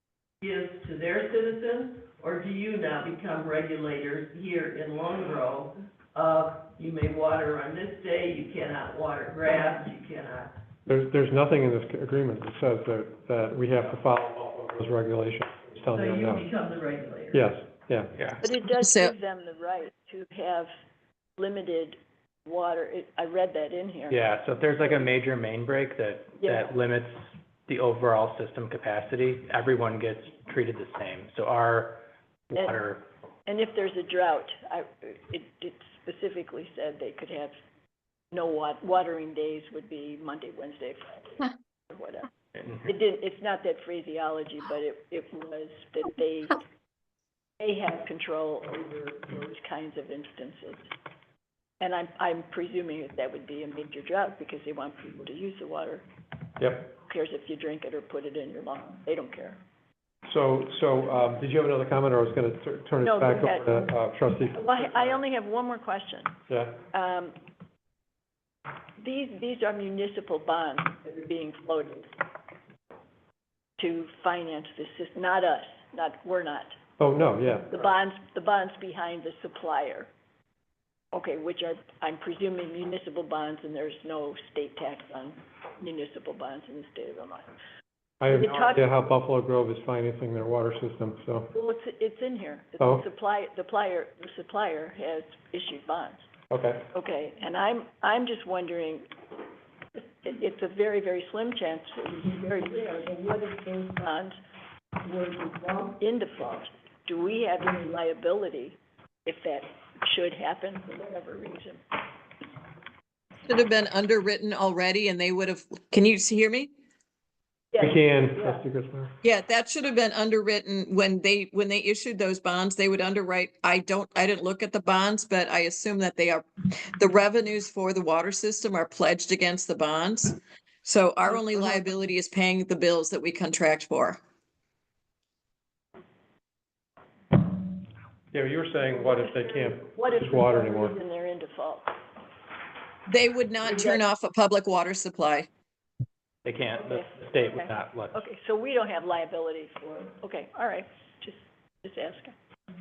gives to their citizens? Or do you now become regulators here in Lone Grove of, you may water on this day, you cannot water grass, you cannot? There's, there's nothing in this agreement that says that, that we have to follow those regulations. It's So telling them you no. become the regulator. Yes, yeah. Yeah. But it does So- give them the right to have limited water, it, I read that in here. Yeah, so if there's like a major main break that, Yeah. that limits the overall system capacity, everyone gets treated the same. So our And- water, And if there's a drought, I, it, it specifically said they could have no wa- watering days would be Monday, Wednesday, Friday, or whatever. Mm-hmm. It didn't, it's not that phraseology, but it, it was that they, they have control over those kinds of instances. And I'm, I'm presuming that that would be a major drought because they want people to use the water. Yep. Who cares if you drink it or put it in your lawn? They don't care. So, so, um, did you have another comment, or I was gonna tur- turn No, it back go ahead. over to, uh, trustee? Well, I, I only have one more question. Yeah, Um, these, these are municipal bonds that are being floated to finance this system, not us, not, we're not. oh, no, yeah. The bonds, the bonds behind the supplier. Okay, which are, I'm presuming municipal bonds, and there's no state tax on municipal bonds in the state of Illinois. I have We no talked- idea how Buffalo Grove is financing their water system, so, Well, it's, it's in here. Oh. The supply, the supplier, the supplier has issued bonds. okay. Okay, and I'm, I'm just wondering, it, it's a very, very slim chance, very rare, but what if those bonds were to fall in default? Do we have any liability if that should happen for whatever reason? Should have been underwritten already and they would have, can you s- hear me? Yes. We can, Yeah. trustee Griswold. Yeah, that should have been underwritten when they, when they issued those bonds, they would underwrite, I don't, I didn't look at the bonds, but I assume that they are, the revenues for the water system are pledged against the bonds. So our only Mhm. liability is paying the bills that we contract for. Yeah, you were saying, what if they can't? What if Just for water some anymore. reason they're in default? They would not turn off a public water supply. they can't, the Okay. the state would Okay. not let. Okay, so we don't have liability for, okay, all right, just, just asking.